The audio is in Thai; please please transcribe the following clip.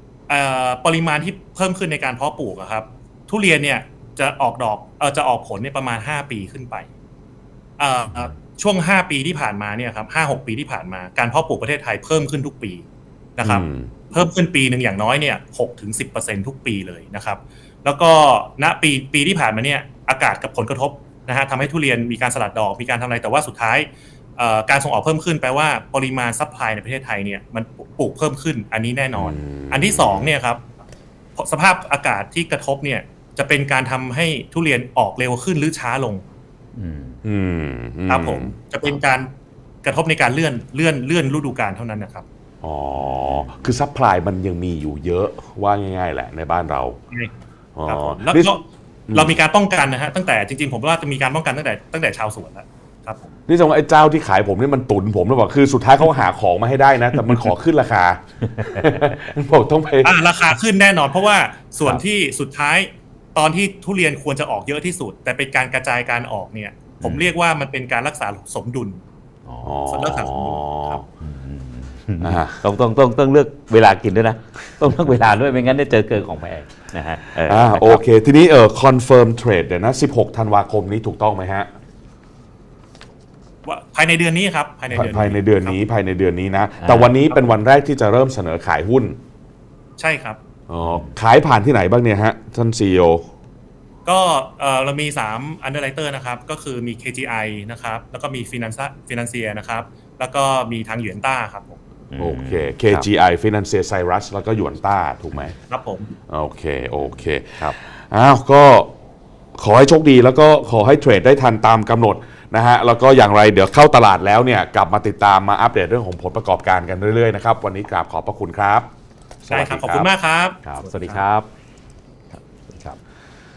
ปริมาณที่เพิ่มขึ้นในการเพาะปลูกอะครับ ทุเรียนเนี่ยจะออกดอกเออจะออกผลในยประมาณ 5 ปีขึ้นไปเอ่อเอ่อช่วง 5 ปีที่ผ่านมาเนี่ยครับห้าหกปีที่ผ่านมาการเพาะปลูกประเทศไทยเพิ่มขึ้นทุกปีนะครับอืมเพิ่มขึ้นปีหนึ่งอย่างน้อยเนี่ยหกถึงสิบเปอร์เซ็นทุกปีเลยนะครับ แล้วก็ณปีปีที่ผ่านมาเนี่ยอากาศกับผลกระทบนะฮะทำให้ทุเรียนมีการสลัดดอกมีการทำอะไรแต่ว่าสุดท้ายเอ่อ การส่งออกเพิ่มขึ้นแปลว่าปริมาณซัพพลายในประเทศไทยเนี่ยมันปลูกเพิ่มขึ้นอันนี้แน่นอนอืมอันที่สองเนี่ยครับสภาพอากาศที่กระทบเนี่ยจะเป็นการทำให้ทุเรียนออกเร็วขึ้นหรือช้าลงอืมอืมครับผมจะเป็นการกระทบในการเลื่อนเลื่อนเลื่อนฤดูกาลเท่านั้นนะครับอ๋อคือซัพพลายมันยังมีอยู่เยอะว่าง่าย ๆ แหละในบ้านเราอ๋อครับผมแล้วนี่ก็เรามีการป้องกันนะฮะตั้งแต่จริงๆ ผมว่าจะมีการป้องกันตั้งแต่ตั้งแต่ชาวสวนแล้ว ครับผมนี่จังว่าไอ้เจ้าที่ขายผมนี่มันตุนผมหรือเปล่าคือสุดท้ายเขาหาของมาให้ได้นะ แต่มันขอขึ้นราคาบอกต้องไป อ่าราคาขึ้นแน่นอน เพราะว่าส่วนครับ ที่สุดท้ายตอนที่ทุเรียนควรจะออกเยอะที่สุด แต่เป็นการกระจายการออกเนี่ย ผมเรียกว่ามันเป็นการรักษาสมดุล อ๋ออ๋อรักษาสมดุลครับ อ่า ต้องต้องต้องต้องเลือกเวลากินด้วยนะ ต้องเลือกเวลาด้วยไม่งั้นได้เจอเกินของแพงนะฮะเอออ่านะครับโอเค ทีนี้เออคอนเฟิร์มเทรดเดี๋ยวนะ 16 ธันวาคมนี้ถูกต้องไหมฮะ ว่าภายในเดือนนี้ครับภายในภายเดือนภายในเดือนนี้ครับภายในเดือนนี้นะ แต่วันนี้เป็นวันแรกที่จะเริ่มเสนอขายหุ้น ใช่ครับอ๋อขายผ่านที่ไหนบ้างเนี่ยฮะ ท่านซีอก็เอ่อเรามี 3 underwriter นะครับ ก็คือมี KGI นะครับ แล้วก็มี Finanza Financier นะครับ แล้วก็มีทางหยวนต้าครับผมโอเค KGI Financier Cyrus แล้วก็หยวนต้า ถูกไหมครับผม โอเค โอเค ครับ อ้าว ก็ขอให้โชคดีแล้วก็ขอให้เทรดได้ทันตามกำหนด นะฮะแล้วก็อย่างไรเดี๋ยวเข้าตลาดแล้วเนี่ยกลับมาติดตามมาอัปเดตเรื่องของผลประกอบการกันเรื่อยๆนะครับวันนี้กราบขอบพระคุณครับใช่ครับขอบคุณมากครับครับสวัสดีครับครับสวัสดีครับ